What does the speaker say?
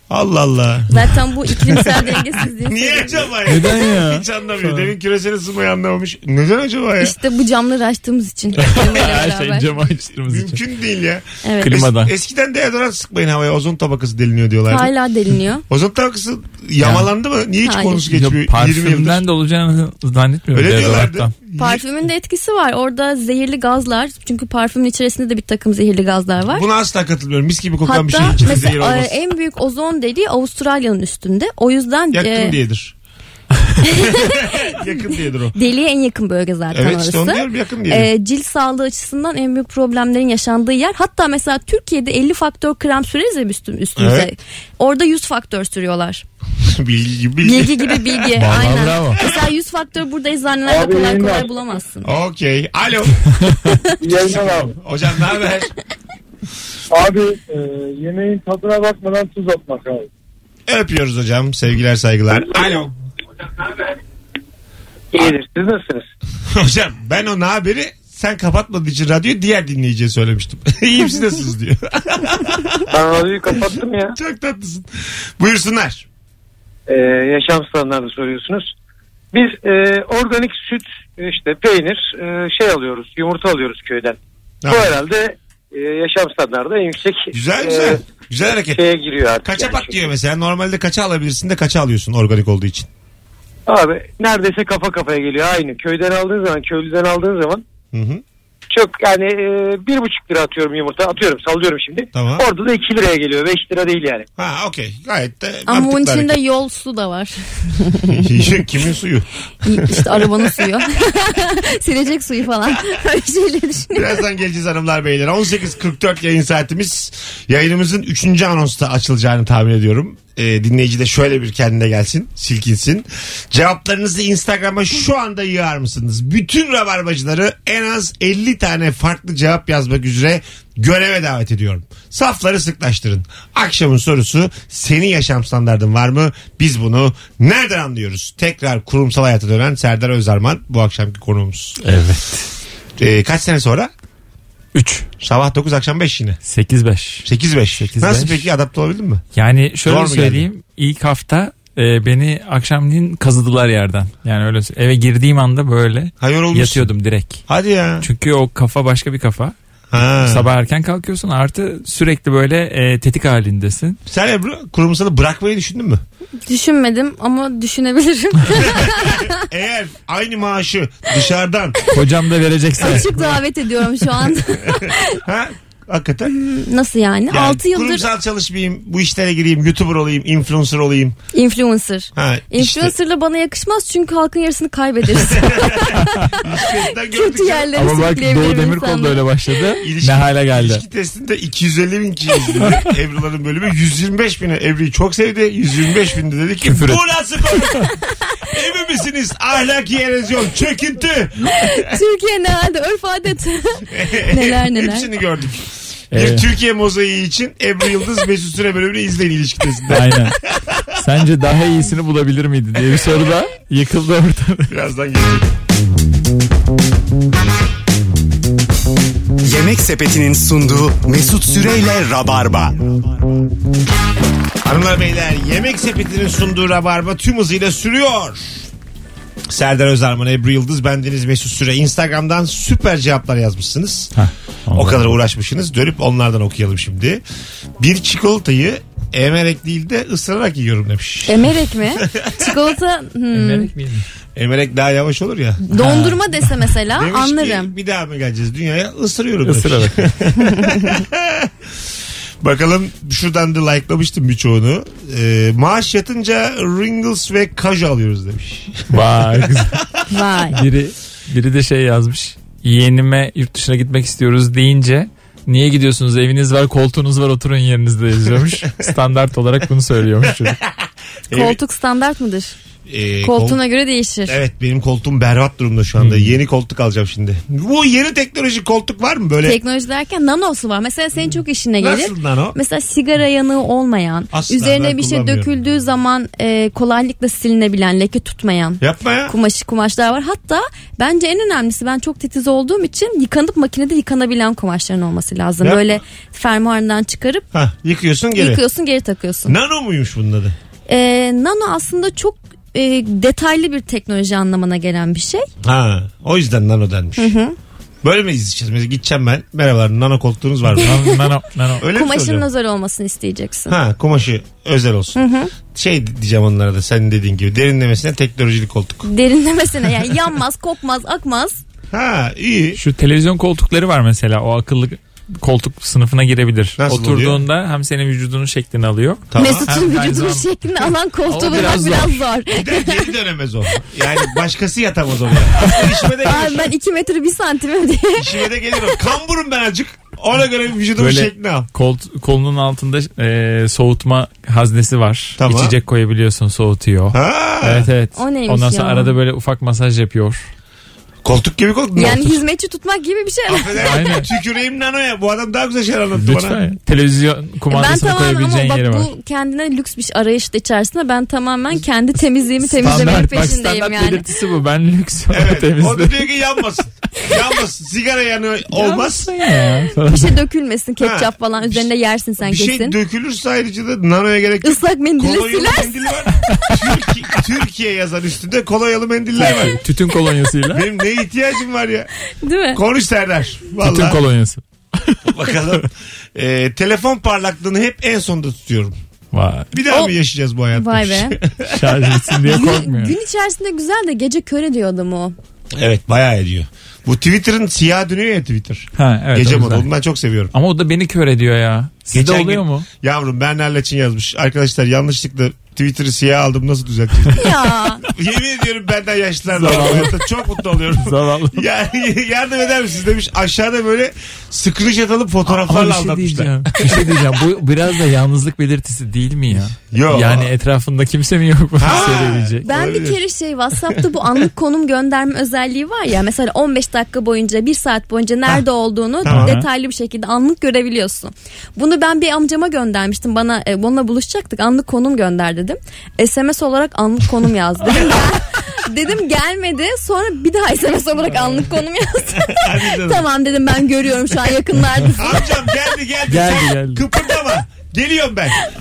Allah Allah. Zaten bu iklimsel dengesizliği. Niye acaba ya? Neden ya? Hiç anlamıyor. Demin küresel ısınmayı anlamamış. Neden acaba ya? İşte bu camları açtığımız için. Klimayla Her beraber. şey cama açtığımız için. Mümkün değil ya. Evet. Klimadan. Es- eskiden deodorant sıkmayın havaya. Ozon tabakası deliniyor diyorlardı. Hala deliniyor. Ozon tabakası yamalandı mı? Niye hiç Hayır. konusu Ya geçmiyor? 20 yıldır. Parfümden de olacağını zannetmiyorum. Öyle Öyle diyorlardı. Parfümün de etkisi var. Orada zehirli gazlar. Çünkü parfümün içerisinde de bir takım zehirli gazlar var. Buna asla katılmıyorum. Mis gibi kokan bir şey. Hatta İçinde zehir mesela e, olmaz. en büyük ozon deliği Avustralya'nın üstünde. O yüzden Yakın e, diyedir. yakın diyedir o. deliğe en yakın bölge zaten Evet işte onu orası. diyorum yakın diyedir. E, cilt sağlığı açısından en büyük problemlerin yaşandığı yer. Hatta mesela Türkiye'de 50 faktör krem süreriz ya üstüm- üstümüze. Evet. Orada 100 faktör sürüyorlar. bilgi bilgi. Bilgi gibi bilgi. Vallahi aynen. bravo. Mesela 100 faktör burada eczanelerde Abi kolay yayınlar. kolay bulamazsın. Okey. Alo. Yayınlar abi. Hocam ne haber? Abi e, yemeğin tadına bakmadan tuz atmak abi. Öpüyoruz hocam. Sevgiler saygılar. Alo. İyidir. Siz nasılsınız? Hocam ben o haberi sen kapatmadığın için radyoyu diğer dinleyiciye söylemiştim. İyiyim siz nasılsınız diyor. Ben radyoyu kapattım ya. Çok tatlısın. Buyursunlar. Ee, yaşam standartı soruyorsunuz. Biz e, organik süt, işte peynir, e, şey alıyoruz, yumurta alıyoruz köyden. Bu herhalde e, yaşam standartı en yüksek. Güzel Ee, güzel. e, güzel hareket. şey- Şeye giriyor artık. Kaça yani. patlıyor mesela? Normalde kaça alabilirsin de kaça alıyorsun organik olduğu için? Abi neredeyse kafa kafaya geliyor aynı. Köyden aldığın zaman, köylüden aldığın zaman Hı hı. çok yani e, bir buçuk lira atıyorum yumurta. Atıyorum sallıyorum şimdi. Tamam. Orada da iki liraya geliyor. Beş lira değil yani. Ha okey. Gayet de Ama onun mantıklı içinde yol su da var. hareket. Kimin suyu? işte arabanın suyu. Silecek suyu falan. Öyle şeyleri düşünüyorum. Birazdan geleceğiz hanımlar beyler. 18.44 yayın saatimiz. Yayınımızın 3. anonsta açılacağını tahmin ediyorum. Ee, dinleyici de şöyle bir kendine gelsin, silkinsin. Cevaplarınızı Instagram'a şu anda yığar mısınız? Bütün rabarbacıları en az 50 tane farklı cevap yazmak üzere göreve davet ediyorum. Safları sıklaştırın. Akşamın sorusu senin yaşam standardın var mı? Biz bunu nereden anlıyoruz? Tekrar kurumsal hayata dönen Serdar Özarman bu akşamki konuğumuz. Evet. Ee, kaç sene sonra? 3. Sabah 9 akşam 5 yine. 8-5. 8-5. Nasıl peki adapte olabildin mi? Yani şöyle Zor mu söyleyeyim ilk hafta e, beni akşamleyin kazıdılar yerden. Yani öyle sö- eve girdiğim anda böyle Ha, yorulmuşsun. yatıyordum direkt. Hadi ya. Çünkü o kafa başka bir kafa. Ha. Sabah erken kalkıyorsun artı sürekli böyle e, tetik halindesin. Sen Ebru kurumsalı bırakmayı düşündün mü? Düşünmedim ama düşünebilirim. Eğer aynı maaşı dışarıdan Kocam da verecekse. Açık davet ediyorum şu an. ha? Hakikaten. Nasıl yani? Yani 6 yıldır kurumsal çalışmayayım, bu işlere gireyim, YouTuber olayım, influencer olayım. influencer. Ha, Influencer'la bana yakışmaz çünkü halkın yarısını kaybederiz. Kötü yerlere Ama bak Doğu sürükleyebilirim Demirkol da insanları. öyle başladı. İlişki- ne hale geldi. İlişki testinde 250 bin kişi izledi. Ebru'ların bölümü 125 bini. Ebru'yu çok sevdi. 125 bin de dedi ki Küfür et. bu nasıl konu? Emin misiniz? Ahlaki erozyon, çöküntü. Türkiye ne halde? Örf adet. neler neler. Hepsini gördük. Bir Evet. Türkiye mozaiği için Ebru Yıldız Mesut Süre bölümünü izleyin ilişki testinde. Aynen. Sence daha iyisini bulabilir miydi diye bir soruda yıkıldı ortada. Birazdan gelecek. Yemek Sepeti'nin sunduğu Mesut Süreyle Rabarba. Hanımlar beyler Yemek Sepeti'nin sunduğu rabarba tüm hızıyla sürüyor. Serdar Özarman, Ebru Yıldız, bendeniz Mesut Süre. Instagram'dan süper cevaplar yazmışsınız. o kadar uğraşmışsınız. Dönüp onlardan okuyalım şimdi. Bir çikolatayı emerek değil de ısırarak yiyorum demiş. Emerek mi? Çikolata hmm. Emerek daha yavaş olur ya. dondurma dese mesela Demiş anlarım. ki bir daha mı geleceğiz dünyaya? Isırıyorum demiş. Isırarak. Bakalım şuradan da likelamıştım birçoğunu. Ee, maaş yatınca Ringles ve Kaj alıyoruz demiş. Vay güzel. Vay. Biri, biri de şey yazmış. Yeğenime yurt dışına gitmek istiyoruz deyince niye gidiyorsunuz eviniz var koltuğunuz var oturun yerinizde yazıyormuş. Standart olarak bunu söylüyormuş çocuk. Koltuk standart mıdır? Ee, Koltuğuna göre değişir. Evet benim koltuğum berbat durumda şu anda. Yeni koltuk alacağım şimdi. Bu yeni teknoloji koltuk var mı böyle? Teknoloji derken nanosu var. Mesela senin çok işine gelir. Nasıl lan o? Mesela sigara yanığı olmayan, Asla ben üzerine bir şey kullanmıyorum. döküldüğü zaman e, kolaylıkla silinebilen, leke tutmayan Yapma ya. kumaşı kumaşlar var. Hatta bence en önemlisi ben çok titiz olduğum için yıkanıp makinede yıkanabilen kumaşların olması lazım. Yapma. Böyle fermuarından çıkarıp Hah, yıkıyorsun geri. yıkıyorsun geri takıyorsun. Nano muymuş bunun adı? E, nano aslında çok e, detaylı bir teknoloji anlamına gelen bir şey. Ha, o yüzden nano denmiş. Hı hı. Böyle mi izleyeceğiz? Mesela gideceğim ben. Merhabalar nano koltuğunuz var mı? Nano, nano, nano. Öyle mi Kumaşının soracağım? özel olmasını isteyeceksin. şey Ha kumaşı özel olsun. Hı hı. Şey diyeceğim onlara da senin dediğin gibi derinlemesine teknolojili koltuk. Derinlemesine yani yanmaz, kopmaz, akmaz. Ha iyi. Şu televizyon koltukları var mesela o akıllı koltuk sınıfına girebilir. Nasıl Oturduğunda hem senin vücudunun şeklini alıyor. Tamam. Hem Mesut'un de aynı vücudunun zamanda- şeklini alan koltuğu Ama bulmak biraz biraz, zor. zor. Bir de geri dönemez o. Yani başkası yatamaz oraya. İşime de Abi gelir. ben 2 metre 1 santimim diye. İşime de gelir o. Kamburum ben azıcık. Ona göre vücudumun Böyle- şeklini al. Kol, kolunun altında e, soğutma haznesi var. Tamam. İçecek koyabiliyorsun soğutuyor. Ha. Evet evet. O neymiş Ondan sonra ya? arada böyle ufak masaj yapıyor. Koltuk gibi koltuk. Yani hizmetçi tutmak gibi bir şey. Ah, Aynen. Tüküreyim nanoya. Bu adam daha güzel şeyler anlattı bana. Lütfen. Televizyon E, ben kumandasını tamamen ama koyabileceğin bak yeri var. bu kendine lüks bir arayış da içerisinde ben tamamen kendi temizliğimi temizlemenin Standart, bak peşindeyim standart yani. belirtisi bu. Ben lüks evet, O da temizledim. diyor ki yanmasın. yanmasın. Sigara yanı olmaz. Bir şey dökülmesin ketçap Ha, falan üzerinde yersin sen Bir şey kesin. dökülürse ayrıca da nanoya gerek yok. Islak mendili Kolonyalı silersin. mendil var. Türkiye, Türkiye yazan üstünde kolonyalı mendiller var. Şey Tütün kolonyasıyla. Benim ne ihtiyacım var ya? Değil mi? Konuş Serdar. Tütün Vallahi. kolonyası. Bakalım. Ee, telefon parlaklığını hep en sonda tutuyorum. Vay. Bir daha mı yaşayacağız bu hayatı? Vay be. Şarj etsin diye korkmuyor. Gün içerisinde güzel de gece kör ediyor adamı o. Evet bayağı ediyor. Bu Twitter'ın siyah dönüyor ya Twitter. Ha, evet, Gece o modu. güzel. Onu ben çok seviyorum. Ama o da beni kör ediyor ya. Sizde Geçen oluyor gün- mu? Yavrum Berner'le Çin yazmış. Arkadaşlar yanlışlıkla Twitter'ı siyah aldım nasıl düzelteceğim? Ya. Yemin ediyorum benden yaşlılar var. Zavallı. Hayatta çok mutlu oluyorum. Zavallı. Yani yardım eder misiniz demiş. Aşağıda böyle screenshot alıp Ama bir fotoğraflarla şey anlatmışlar. diyeceğim. bir şey diyeceğim. Bu biraz da yalnızlık belirtisi değil mi ya? Yo. Yani etrafında kimse mi yok şey bunu söyleyebilecek? Ben bir kere şey WhatsApp'ta bu anlık konum gönderme özelliği var ya mesela 15 dakika boyunca 1 saat boyunca nerede olduğunu Tamam. detaylı bir şekilde anlık görebiliyorsun. Bunu ben bir amcama göndermiştim bana e, onunla buluşacaktık anlık konum gönder dedim. SMS olarak anlık konum yazdı. Dedim, gel- dedim gelmedi sonra bir daha SMS olarak anlık konum yazdı. Hadi canım. tamam dedim ben görüyorum şu an yakınlardasın. Amcam geldi geldi. Geldi, Sen geldi. Kıpırdama. Geliyorum ben.